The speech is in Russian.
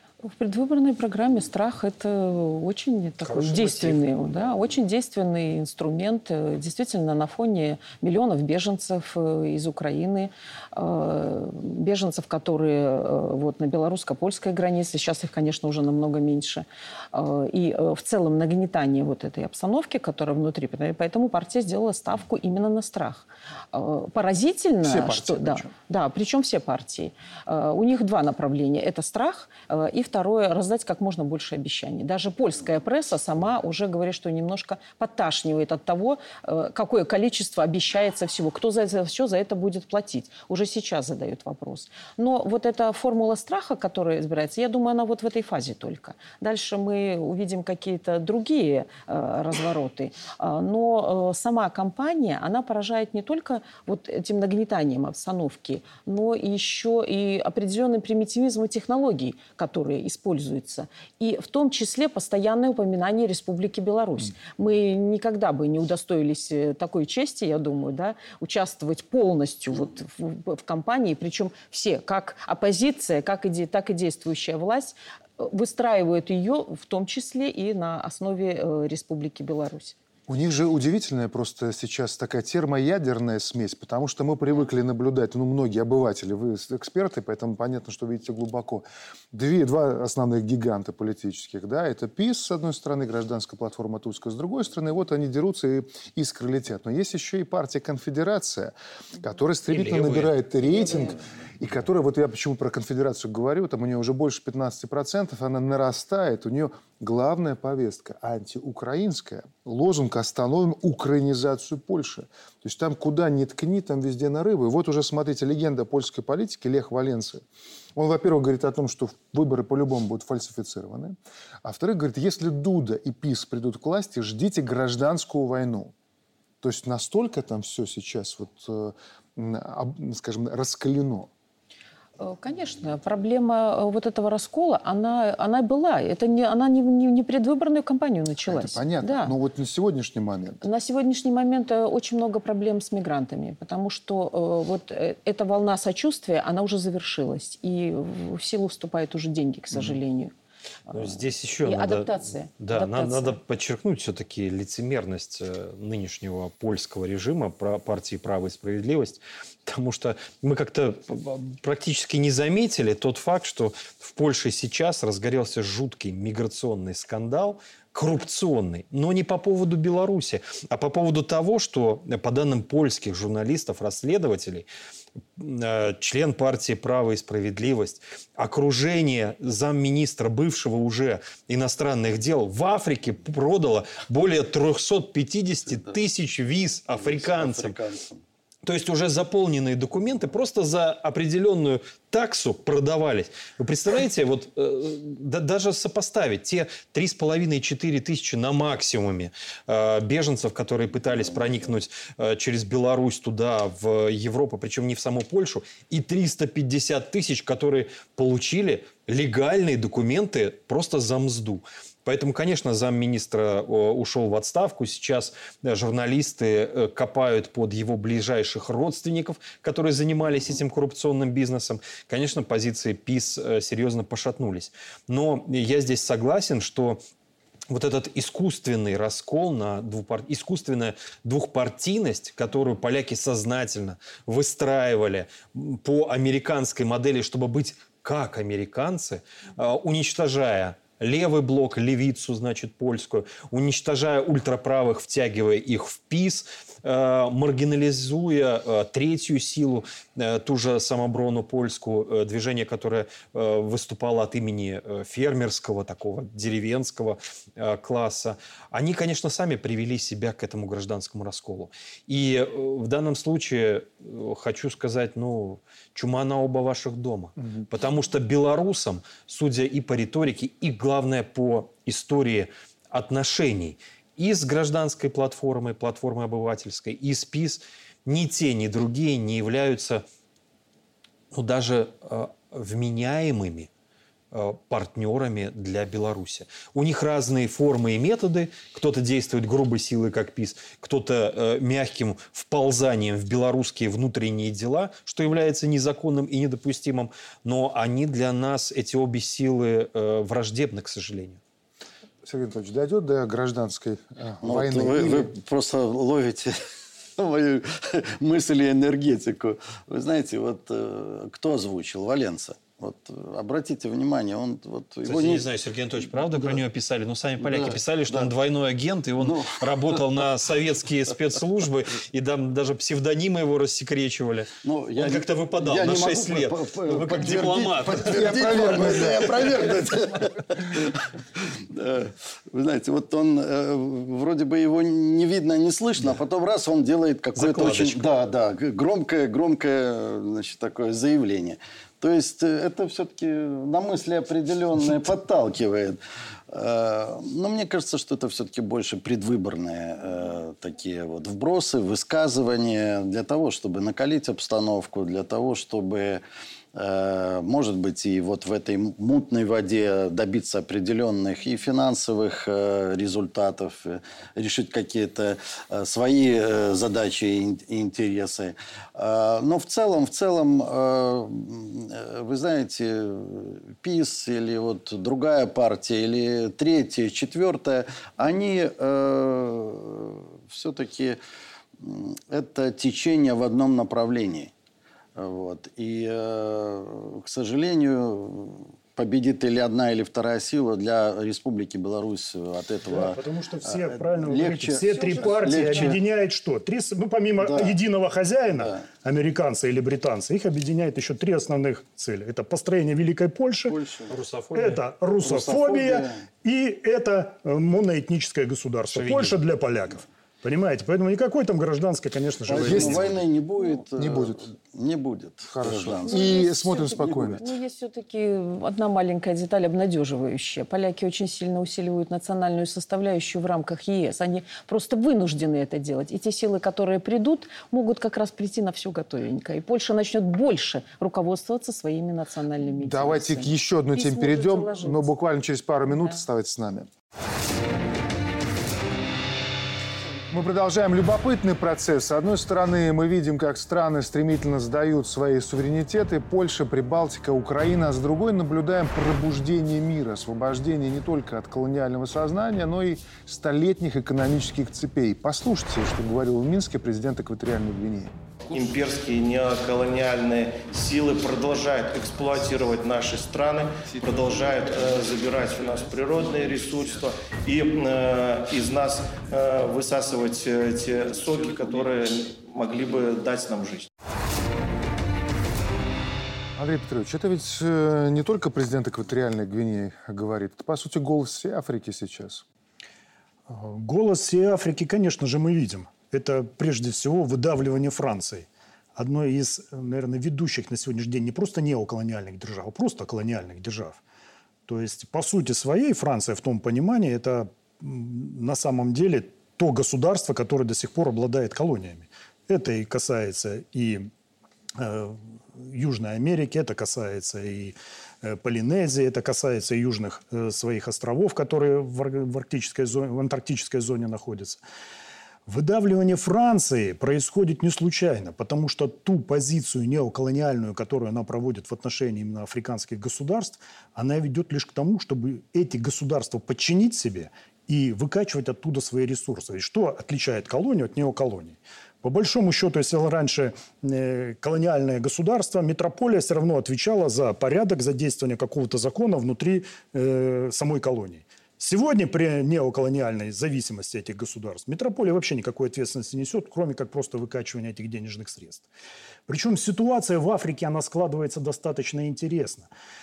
В предвыборной программе страх – это очень такой действенный, да, очень действенный инструмент. Действительно, на фоне миллионов беженцев э, из Украины, э, беженцев, которые э, вот, на белорусско-польской границе, сейчас их, конечно, уже намного меньше, и в целом нагнетание вот этой обстановки, которая внутри. Поэтому партия сделала ставку именно на страх. Поразительно, Все партии что... Да, причем. да, причем все партии. У них два направления. Это страх и второе – раздать как можно больше обещаний. Даже польская пресса сама уже говорит, что немножко подташнивает от того, э, какое количество обещается всего. Кто за это все за это будет платить? Уже сейчас задают вопрос. Но вот эта формула страха, которая избирается, я думаю, она вот в этой фазе только. Дальше мы увидим какие-то другие э, развороты. А, Но э, сама кампания, она поражает не только вот этим нагнетанием обстановки, но еще и определенным примитивизмом технологий, которые используется. И в том числе постоянное упоминание Республики Беларусь. Мы никогда бы не удостоились э, такой чести, я думаю, да, участвовать полностью вот в, в кампании, причем все, как оппозиция, как и, так и действующая власть, э, выстраивают ее в том числе и на основе э, Республики Беларусь. У них же удивительная просто сейчас такая термоядерная смесь, потому что мы привыкли наблюдать, ну, многие обыватели, вы эксперты, поэтому понятно, что видите глубоко. Две, два основных гиганта политических, да, это ПИС, с одной стороны, гражданская платформа Туска, с другой стороны, вот они дерутся и искры летят. Но есть еще и партия Конфедерация, которая стремительно набирает рейтинг, и которая, вот я почему про конфедерацию говорю, там у нее уже больше 15%, она нарастает, у нее главная повестка антиукраинская. Лозунг «Остановим украинизацию Польши». То есть там куда ни ткни, там везде нарывы. Вот уже, смотрите, легенда польской политики Лех Валенции. Он, во-первых, говорит о том, что выборы по-любому будут фальсифицированы. А во-вторых, говорит, если Дуда и ПИС придут к власти, ждите гражданскую войну. То есть настолько там все сейчас, вот, э, скажем, раскалено. Э, конечно, проблема э, вот этого раскола, она, она была. Это не, она не, не, не предвыборную кампанию началась. Это понятно. Да. Но вот на сегодняшний момент. На сегодняшний момент э, очень много проблем с мигрантами, потому что э, вот эта волна сочувствия, она уже завершилась. И в силу вступают уже деньги, к сожалению. Но здесь еще и надо, адаптация. Да, адаптация. Надо, надо подчеркнуть все-таки лицемерность нынешнего польского режима партии «Право и справедливость», потому что мы как-то практически не заметили тот факт, что в Польше сейчас разгорелся жуткий миграционный скандал, коррупционный, но не по поводу Беларуси, а по поводу того, что, по данным польских журналистов, расследователей, э, член партии «Право и справедливость», окружение замминистра бывшего уже иностранных дел в Африке продало более 350 тысяч виз африканцам. То есть уже заполненные документы просто за определенную таксу продавались. Вы представляете, вот э, да, даже сопоставить те 3,5-4 тысячи на максимуме э, беженцев, которые пытались проникнуть э, через Беларусь туда, в Европу, причем не в саму Польшу, и 350 тысяч, которые получили легальные документы просто за мзду. Поэтому, конечно, замминистра ушел в отставку. Сейчас э, журналисты э, копают под его ближайших родственников, которые занимались этим коррупционным бизнесом. Конечно, позиции ПИС э, серьезно пошатнулись. Но я здесь согласен, что вот этот искусственный раскол на двупар... искусственная двухпартийность, которую поляки сознательно выстраивали по американской модели, чтобы быть как американцы, уничтожая левый блок, левицу, значит, польскую, уничтожая ультраправых, втягивая их в ПИС, маргинализуя э, третью силу, э, ту же самоброну польскую, движение, которое выступало от имени фермерского, такого деревенского класса, они, конечно, сами привели себя к этому гражданскому расколу. И в данном случае хочу сказать, ну, чума на оба ваших дома. Угу. Потому что белорусам, судя и по риторике, и главное по истории отношений и с гражданской платформой, платформой обывательской, и с ПИС, ни те, ни другие не являются ну, даже э, вменяемыми Э, партнерами для Беларуси. У них разные формы и методы. Кто-то действует грубой силой, как ПИС, кто-то э, мягким вползанием в белорусские внутренние дела, что является незаконным и недопустимым. Но они для нас, эти обе силы, э, враждебны, к сожалению. Сергей Анатольевич, дойдет до гражданской э, ну, войны? Вы, или... вы просто ловите мою мысль и энергетику. Вы знаете, вот э, кто озвучил? Валенца. Вот обратите внимание, он вот Кстати, его не... не знаю, Сергей Анатольевич, правда да. про него писали? Но сами поляки да. писали, что да. он двойной агент, и он ну... работал на советские спецслужбы, и там даже псевдонимы его рассекречивали. Ну, я он как-то выпадал я на 6 лет. Вы как дипломат. Подтвердить, опровергнуть. Вы знаете, вот он, э, вроде бы его не видно, не слышно, а потом раз он делает какое-то очень... Да, да, громкое, громкое, значит, такое заявление. То есть э, это все-таки на мысли определенные подталкивает. Э, но мне кажется, что это все-таки больше предвыборные э, такие вот вбросы, высказывания для того, чтобы накалить обстановку, для того, чтобы Э, может быть, и вот в этой мутной воде добиться определенных и финансовых э, результатов, э, решить какие-то свои задачи и интересы. Но в целом, в целом, вы знаете, ПИС или вот другая партия, или третья, четвертая, они все-таки это течение в одном направлении – вот. И, э, к сожалению, победит или одна, или вторая сила для Республики Беларусь от этого да, Потому что все, э, правильно легче, все три партии легче. объединяет что? Три, ну, помимо да. единого хозяина, да. американца или британца, их объединяет еще три основных цели. Это построение Великой Польши, Польша. Русофобия. это русофобия, русофобия, и это э, моноэтническое государство. Шовинизм. Польша для поляков. Понимаете? Поэтому никакой там гражданской, конечно же, войны. Есть... войны не будет. Не будет. Не будет. Хорошо. И ну, смотрим спокойно. Ну, есть все-таки одна маленькая деталь обнадеживающая. Поляки очень сильно усиливают национальную составляющую в рамках ЕС. Они просто вынуждены это делать. И те силы, которые придут, могут как раз прийти на все готовенько. И Польша начнет больше руководствоваться своими национальными интересами. Давайте к еще одной теме перейдем, но буквально через пару минут да. оставайтесь с нами. Мы продолжаем любопытный процесс. С одной стороны, мы видим, как страны стремительно сдают свои суверенитеты. Польша, Прибалтика, Украина. А с другой наблюдаем пробуждение мира, освобождение не только от колониального сознания, но и столетних экономических цепей. Послушайте, что говорил в Минске президент Экваториальной Гвинеи имперские неоколониальные силы продолжают эксплуатировать наши страны, продолжают э, забирать у нас природные ресурсы и э, из нас э, высасывать э, те соки, которые могли бы дать нам жизнь. Андрей Петрович, это ведь э, не только президент экваториальной Гвинеи говорит. Это, по сути, голос всей Африки сейчас. Голос всей Африки, конечно же, мы видим это прежде всего выдавливание Франции. Одной из, наверное, ведущих на сегодняшний день не просто неоколониальных держав, а просто колониальных держав. То есть, по сути своей, Франция в том понимании, это на самом деле то государство, которое до сих пор обладает колониями. Это и касается и э, Южной Америки, это касается и э, Полинезии, это касается и южных э, своих островов, которые в, в, арктической зоне, в антарктической зоне находятся. Выдавливание Франции происходит не случайно, потому что ту позицию неоколониальную, которую она проводит в отношении именно африканских государств, она ведет лишь к тому, чтобы эти государства подчинить себе и выкачивать оттуда свои ресурсы. И что отличает колонию от неоколонии? По большому счету, если раньше э, колониальное государство, метрополия все равно отвечала за порядок, за действие какого-то закона внутри э, самой колонии. Сегодня при неоколониальной зависимости этих государств метрополия вообще никакой ответственности не несет, кроме как просто выкачивания этих денежных средств. Причем ситуация в Африке, она складывается достаточно интересно.